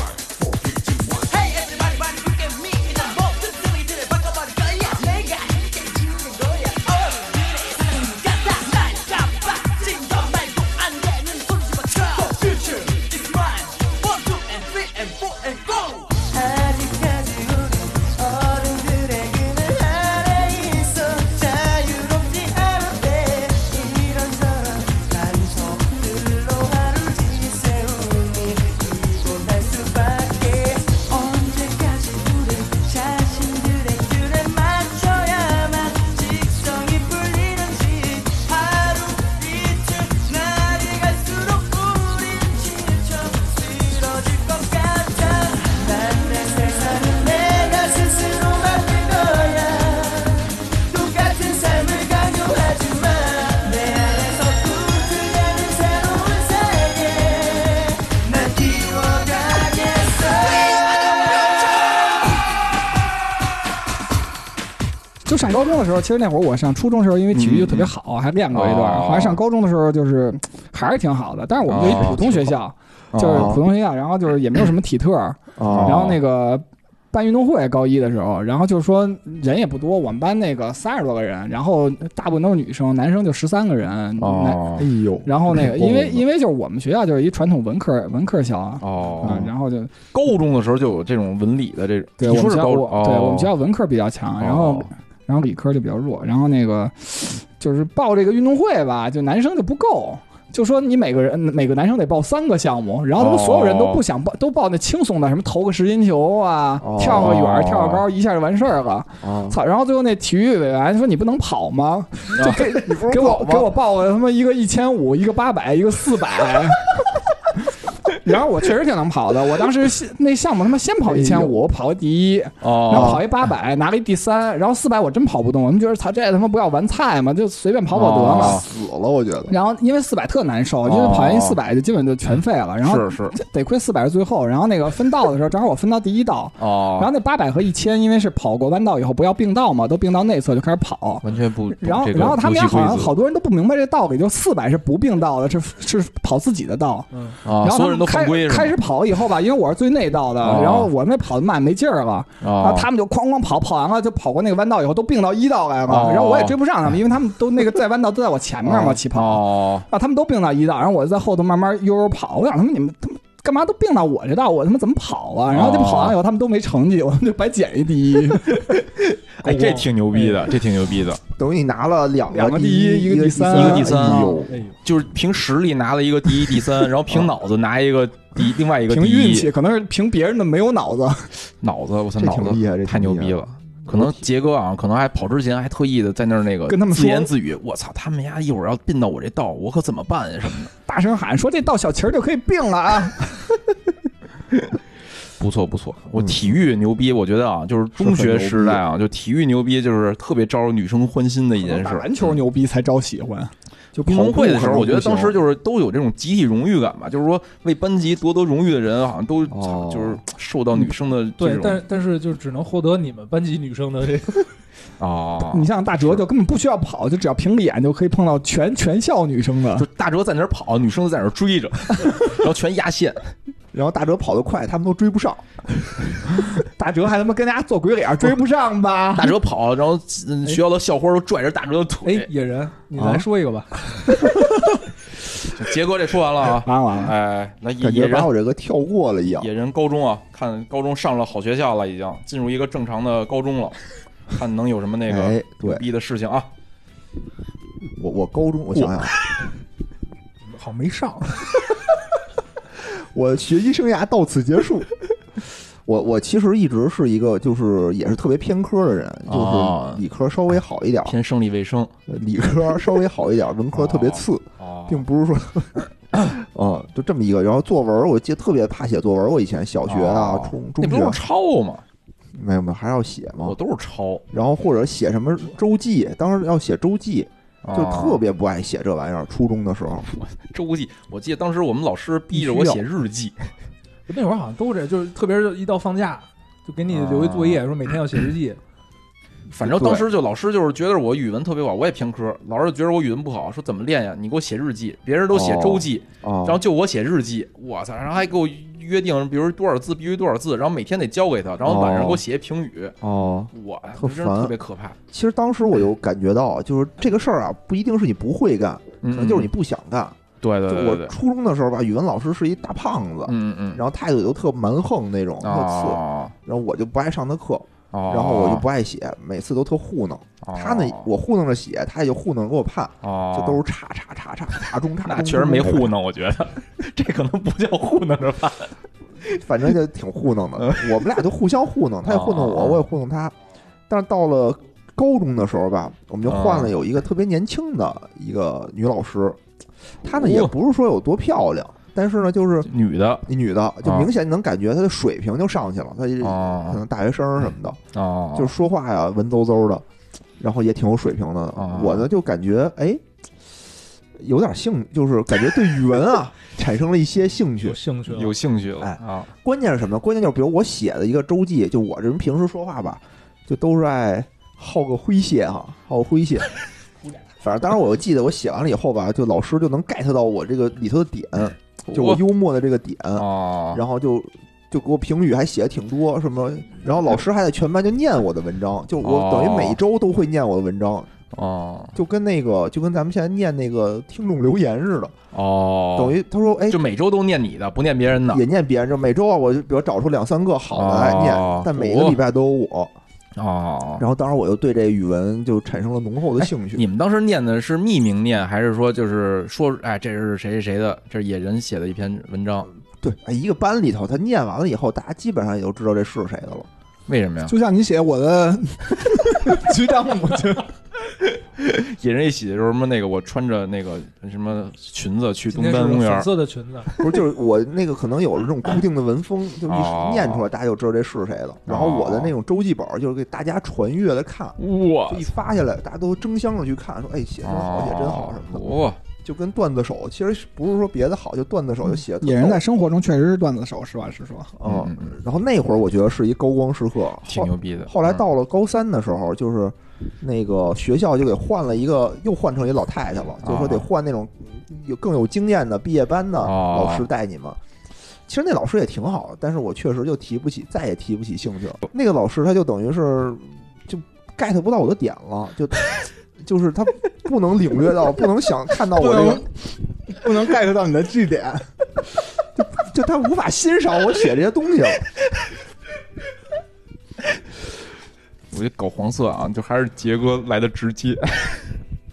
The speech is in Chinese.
Hey everybody, everybody, look at me in the boat. This silly did it, buckle body, gun, yeah. 내가 이제 주는 거야. Oh, 그래. 가다 날까봐 진정 말고 안 되는 소리 좀 쳐. The future is mine. One, two, and three, and four, and go. 아직까지 우리 어른들의 그늘 아래 있어 자유롭지 않은데 이런 저런 단속들로 하루 뒤새우니 피곤할 수밖에 언제까지 우리 자신들의 균에 맞춰야만 직성이 풀리는지 하루 이틀 날이 갈수록 우린 지쳐 쓰러질 것 같아 난 내 세상은 내가 스스로 만든 거야 똑같은 삶을 강요하지만 내 안에서 꿈틀대는 새로운 세계 난 키워가겠어 就上高中的时候，其实那会儿我上初中的时候，因为体育就特别好，还练过一段。哦后来上高中的时候，就是嗯还是挺好的，但是我们就一普通学校，哦就是普通学校，然后就是也没有什么体特，啊然后那个办运动会，高一的时候，然后就是说人也不多，我们班那个三十多个人，然后大部分都是女生，男生就十三个人。男哦哎呦，然后那 个，因为哦因为就是我们学校就是一传统文科文科校啊，啊哦，然后就高中的时候就有这种文理的这种，对你我说们是学高校中，我对哦我们学校文科比较强，然后哦然后理科就比较弱，然后那个就是报这个运动会吧，就男生就不够。就说你每个人每个男生得报三个项目，然后他们哦所有人都不想报，都报那轻松的，什么投个十斤球啊，哦跳个远儿，跳个高儿，一下就完事儿了。哦啊，操！然后最后那体育委员说你不能跑吗？就给你不是给跑我吗给我报个他妈一个一千五，一个八百，一个四百。 然后我确实挺能跑的，我当时先那项目他妈先跑一千五，我跑个第一，然后哦，跑一八百，拿了一第三，然后四百我真跑不动，我们觉得操这他妈不要完菜嘛，就随便跑跑得哦了。死了，我觉得然后因为四百特难受，就是跑完一四百就基本就全废了，然后哦是是得亏四百是最后，然后那个分道的时候正好我分到第一道，然后哦，那八百和一千因为是跑过弯道以后不要并道嘛，都并到内侧就开始跑，完全不，然后，这个然后他们游家戏规好像则好多人都不明白这道理，就四百是不并道的，是是跑自己的道。啊，然所后他有人们都开犯规是吗开始跑以后吧，因为我是最内道的，哦然后我那跑的慢没劲儿了，然后啊，他们就哐哐跑，跑完了就跑过那个弯道以后都并到一道来了，哦然后我也追不上他们，因为他们都那个在弯道都在我前面嘛起跑，哦，啊，他们都并到一道，然后我就在后头慢慢悠悠跑，我想他们你们他们。干嘛都并到我这道，我他妈怎么跑啊？然后就哦跑完以后，他们都没成绩，我们就白捡一第一。哎，这挺牛逼的，这挺牛逼的，等于你拿了两两个个第一一，一个个第三一个第三哎呦，哎呦，就是凭实力拿了一个第一、第三，然后凭脑子拿一个第另外一个凭第运一，气，可能是凭别人的没有脑子。脑子，我操，这脑挺子厉害，这挺太牛逼厉害了。可能杰哥啊，可能还跑之前还特意的在那儿那个跟他们说自言自语，我操，他们家一会儿要并到我这道，我可怎么办呀？什么的，大声喊说：“这道小旗儿就可以并了啊不错不错，我嗯体育牛逼，我觉得啊，就是是中很学牛逼时代啊，就体育牛逼，就是特别招女生欢心的！”一件打事。篮球牛逼才招喜欢，就运动会的时跑候，步我觉得当时可能不行就是都有这种集体荣誉感吧，就是说为班级夺得荣誉的人，好像都哦就是受到女生的这对，种但但是就只能获得你们班级女 生的这个，哦，你像大哲就根本不需要跑，就只要凭脸就可以碰到全全校女生的就。大哲在那儿跑，女生在那儿追着， 然后全压线。然后大哲跑得快，他们都追不上， 大哲还他妈跟大家做鬼 脸，追不上吧？大哲跑，然后哎嗯学校的校花都拽着大哲的哎，腿。野人，你啊来说一个吧，杰哥这说完了啊，完了完了，哎，那野感觉野把人我这个跳过了一样。野人高中啊，看高中上了好学校了，已经进入一个正常的高中了，看能有什么那个哎，对逼的事情啊？我我高中我想想啊， 好没上， 我学习生涯到此结束。我我其实一直是一个就是也是特别偏科的人，哦就是理科稍微好一点，偏生理卫生理科稍微好一点，文科特别次，哦，并不是说，啊，就这么一个。然后作文，我记得特别怕写作文，我以前小学啊、哦中那中不学都是抄啊吗？没有没有还要写我嘛。都是抄，然后或者写什么周记，当时要写周记，就就特别不爱写这玩意儿。初中的时候，周记。我记得当时我们老师逼着我需要写日记，那会儿好像都这，就是特别是一到放假，就给你啊留一作业，说每天要写 日记，反正当时就老师就是觉得我语文特别不好，我也偏科，老师就觉得我语文不好，说怎么练呀？你给我写日记，别人都写周记，啊，然后就我写日记，我操，然后还给我约定，比如多少字必须多少字，然后每天得交给他，然后晚上给我写评语，哦，我特真是特烦别可怕，其实当时我就感觉嗯到，就是这个事儿啊，不一定是你不会干，可可能就是你不想干。嗯对嗯就对对对我对，初中的时候吧，语文老师是一大胖子，嗯嗯嗯，然后态度也都特蛮横那种，特次。哦然后我就不爱上他课，哦，然后我就不爱写，每次都特糊弄。他呢，我糊弄着写，他也就糊弄给我判，哦，就都是叉叉叉叉叉中叉中。 那确实没中中糊弄，我觉得 这可能不叫糊弄着吧。反正就挺糊弄的。我们俩就互相糊弄，他也糊弄我，嗯哦我也糊弄他。但是到了高中的时候吧，我们就换了哦有一个特别年轻的一个女老师，她呢哦也不是说有多漂亮，但是呢就是女的一女的，就明显你能感觉她的水平就上去了，她也可哦能大学生什么的，哦，嗯就是说话呀文绉绉的，然后也挺有水平的哦。我呢就感觉哎。有点兴，就是感觉对语文啊 产生了一些兴趣有，兴趣了有兴趣了哎啊关键是什么呢？关键就是，比如我写的一个周记，就我这人平时说话吧，就都是爱好个诙谐哈，好个诙 谐。反正当时我记得，我写完了以后吧，就老师就能 get 到我这个里头的点，就我幽默的这个点，哦，然后就就给我评语还写的挺多，什么，然后老师还在全班就念我的文章，就我哦等于每周都会念我的文章，哦就跟那个就跟咱们现在念那个听众留言似的，哦，等于他说哎就每周都念你的，不念别人的。也念别人，就每周啊我就比如找出两三个好的来念，哦但每个礼拜都有我，哦，然后当时我就对这语文就产生了浓厚的兴趣。哎你们当时念的是匿名念，还是说就是说，哎，这是谁谁谁的，这是野人写的一篇文章？对，哎一个班里头他念完了以后，大家基本上也都知道这是谁的了。为什么 呀？就像你写我的局长母亲，野人一起的时候，什么那个我穿着那个什么裙子去今东天是单公粉园，色的裙子，不是，就是我那个可能有了这种固定的文风，就是哦一念出来大家就知道这是谁了。然后我的那种周记本就是给大家传阅来看，哇就一发下来，大家都争相着去看，说哎写真哦好，写真好什么的，哇，就跟段子手其实不是说别的好，就段子手就嗯写的野人在生活中确实是段子手，实话实说。啊嗯嗯嗯。然后那会儿我觉得是一高光时刻，挺牛逼的。嗯后来到了高三的时候，就是那个学校就给换了一个，又换成一老太太了，就说得换那种有更有经验的毕业班的哦老师带你们。其实那老师也挺好，但是我确实就提不起，再也提不起兴趣了。那个老师他就等于是就 get 不到我的点了，就就是他不能领略到，不能想看到我这个，不能 get 到你的据点，就他无法欣赏我写这些东西了。嗯，我就搞黄色啊，就还是杰哥来的直接，